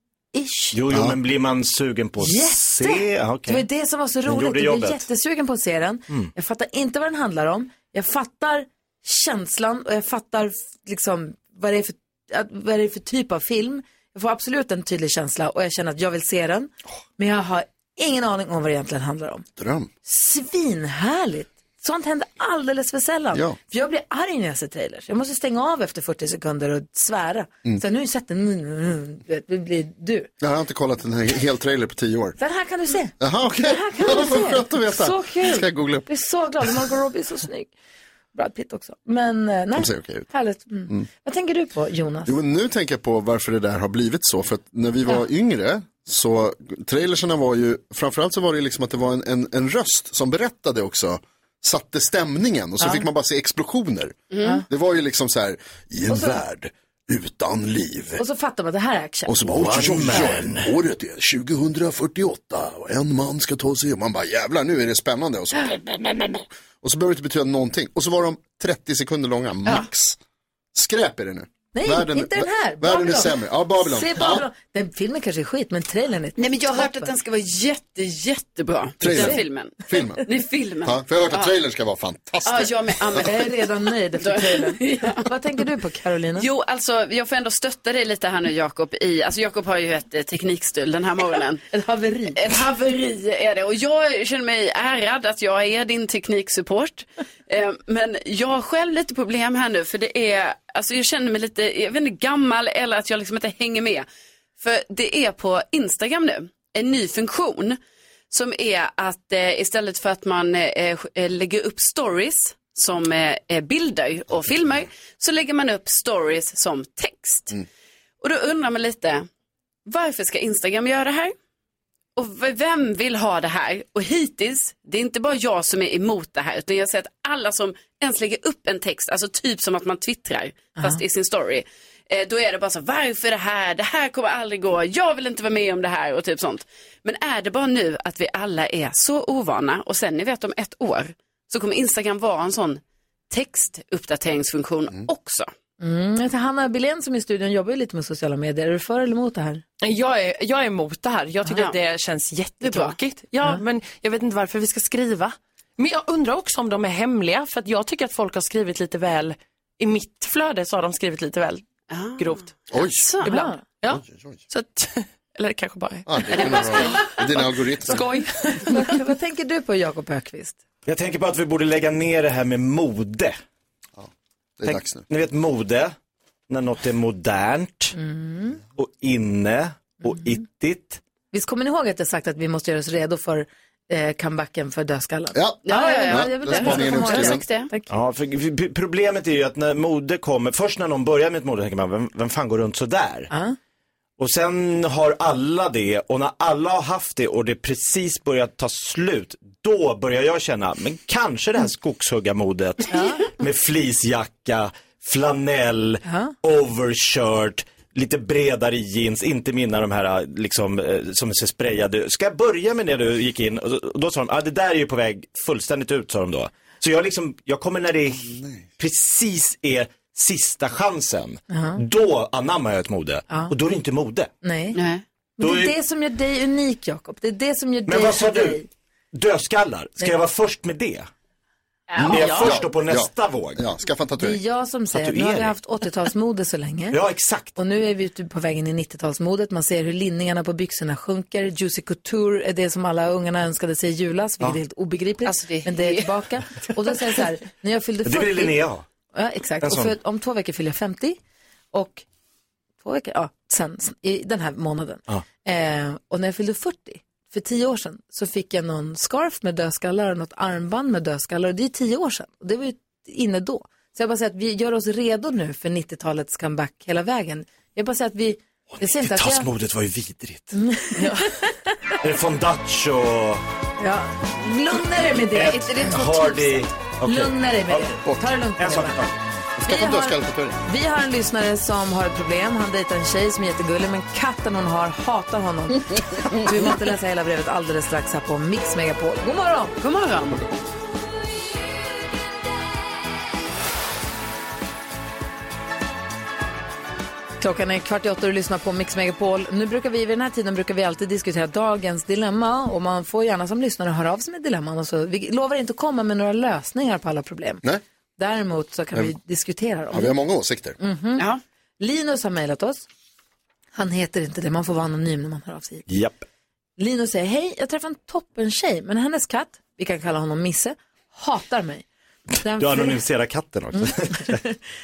Ish. Jo, jo, men blir man sugen på att Jätte! se? Ja, okej. Det var det som var så Den gjorde roligt. Jag blev jobbet. jättesugen på att se den. Mm. Jag fattar inte vad den handlar om. Jag fattar känslan och jag fattar f- liksom vad det är för, att, vad det är för typ av film. Jag får absolut en tydlig känsla och jag känner att jag vill se den. Men jag har ingen aning om vad det egentligen handlar om. Dröm. Svinhärligt! Sånt händer alldeles för sällan. Ja. För jag blir arg när jag ser trailers. Jag måste stänga av efter 40 sekunder och svära. Mm. Så nu har jag sett den, mm, mm, du vet, det blir du. Jag har inte kollat en hel trailer på tio år. Den här kan du se. Jaha, okej. Den här kan du Vad se. skönt att veta. Så kul. Ska jag googla upp. Jag är så glad. Margot Robbie är så snygg. Brad Pitt också. Men eh, nej. De ser okej ut. Härligt. Mm. Mm. Vad tänker du på Jonas? Jo, men nu tänker jag på varför det där har blivit så. För att när vi var yngre så trailersarna var ju, framförallt så var det ju liksom att det var en, en, en röst som berättade också, satte stämningen och så Ja. fick man bara se explosioner. Mm. Ja. Det var ju liksom så här, i en Och så- värld utan liv. Och så fattar man att det här är action. Och så bara, oj, oj, oj, året är 2048 och en man ska ta sig och man bara jävlar nu är det spännande och så, och så behöver det inte betyda någonting. Och så var de 30 sekunder långa max. Skräp är det nu. Nej, inte den här. Världen är Babylon. sämre. Ja, Babylon. Se Babylon. Den filmen kanske är skit, men trailern är Nej men jag har hört toppen. att den ska vara jätte, jättebra. Trailern. Den filmen. Filmen. Nej, filmen. Ja, för jag har hört att Ja. trailern ska vara fantastisk. Ja, jag med. Ja, men- Jag är redan nöjd efter trailern. Vad tänker du på Carolina? Jo, alltså jag får ändå stötta dig lite här nu Jakob i, alltså Jakob har ju ett eh, teknikstul den här morgonen. ett haveri. Ett haveri är det och jag känner mig ärad att jag är din tekniksupport. Eh, Men jag har själv lite problem här nu för det är, alltså jag känner mig lite, jag vet inte gammal eller att jag liksom inte hänger med. För det är på Instagram nu, en ny funktion som är att eh, istället för att man eh, sk- eh, lägger upp stories som eh, eh, bilder och filmer så lägger man upp stories som text. Och då undrar man lite, varför ska Instagram göra det här? Och v- vem vill ha det här? Och hittills, det är inte bara jag som är emot det här, utan jag ser att alla som ens lägger upp en text, alltså typ som att man twittrar, fast i sin story, eh, då är det bara så, varför det här? Det här kommer aldrig gå, jag vill inte vara med om det här och typ sånt. Men är det bara nu att vi alla är så ovana och sen ni vet om ett år så kommer Instagram vara en sån textuppdateringsfunktion också. Mm. jag tar Hanna Billén som är i studion jobbar ju lite med sociala medier. Är du för eller emot det här? Jag är, jag är emot det här. Jag tycker Ja. att det känns jättetråkigt. Ja, men jag vet inte varför vi ska skriva. Men jag undrar också om de är hemliga, för att jag tycker att folk har skrivit lite väl, i mitt flöde så har de skrivit lite väl Ah. grovt. Oj. Ibland. Ja. Så att, eller det kanske bara är. Ja, det kunde vara dina algoritmer. Skoj. vad, vad tänker du på Jakob Högqvist? Jag tänker på att vi borde lägga ner det här med mode. det är dags nu. Ni vet mode, när något är modernt och inne och ittigt. Mm. Visst kommer ni ihåg att jag sagt att vi måste göra oss redo för eh, comebacken för dödskallen? Ja, jag vill läsa på morgonen. Tack. Ja, för för- p- problemet är ju att när mode kommer, först när någon börjar med ett mode tänker man, vem, vem fan går runt sådär? Och sen har alla det och när alla har haft det och det precis börjar ta slut, då börjar jag känna, men kanske det här skogshuggarmodet med fleecejacka, flanell, overshirt, lite bredare jeans, inte mina de här liksom, eh, som ser sprayade Ska jag börja med det du gick in? Och då- och då sa de, ah, det där är ju på väg fullständigt ut, sa de då. Så jag liksom, jag kommer när det precis är sista chansen, Ja. då anammar jag ett mode. Och då är det inte mode. Nej. Men Då det är är- det som gör dig unik Jakob. Det är det som gör Men dig vad sa till du? dig. Dödskallar, ska Nej. jag vara först med det? Ja. är jag Ja. först då på Ja. nästa våg? Ja, skaffa en Det är jag som säger att nu har vi haft 80-talsmode så länge. Ja, exakt. Och nu är vi ute på vägen i 90-talsmodet. Man ser hur linningarna på byxorna sjunker. Juicy couture är det som alla ungarna önskade sig i julas, vilket Ja. är helt obegripligt. Men Alltså, det är tillbaka. Och då säger jag så här, när jag fyllde Det 40. vill Linnea ha. Ja, exakt. En Och sån. för, om två veckor fyller jag 50. Och två veckor, ja, sen s- i den här månaden. Ja. Eh, och när jag fyllde 40, för tio år sedan, så fick jag någon scarf med dödskallar och något armband med dödskallar. Och det är tio år sedan. Och det var ju inne då. Så jag bara säger att vi gör oss redo nu för 90-talets comeback hela vägen. Jag bara säger att vi... Jag säger inte att Alltså, jag... Tasmodet var ju vidrigt. Eh, Von Dutch och... Ja, lugna dig med det. Inte det Hardy. 2000? Lugna dig med det. Ta det lugnt med En sak det. i taget. Vi har- Vi har en lyssnare som har ett problem. Han dejtar en tjej som är jättegullig men katten hon har hatar honom. Så vi måste läsa hela brevet alldeles strax här på Mix Megapol. God morgon! God morgon! Klockan är kvart i åtta och du lyssnar på Mix Megapol. Nu brukar vi vid den här tiden brukar vi alltid diskutera dagens dilemma och man får gärna som lyssnare höra av sig med dilemman och så. Vi lovar inte att komma med några lösningar på alla problem. Nej. Däremot så kan vi Mm. diskutera dem. Ja, vi har många åsikter. Mhm. Linus har mejlat oss. Han heter inte det, man får vara anonym när man hör av sig. Japp. Linus säger, hej, jag träffade en toppen tjej, men hennes katt, vi kan kalla honom Misse, hatar mig. Den, Du frä- anonymiserar katten Mm. också.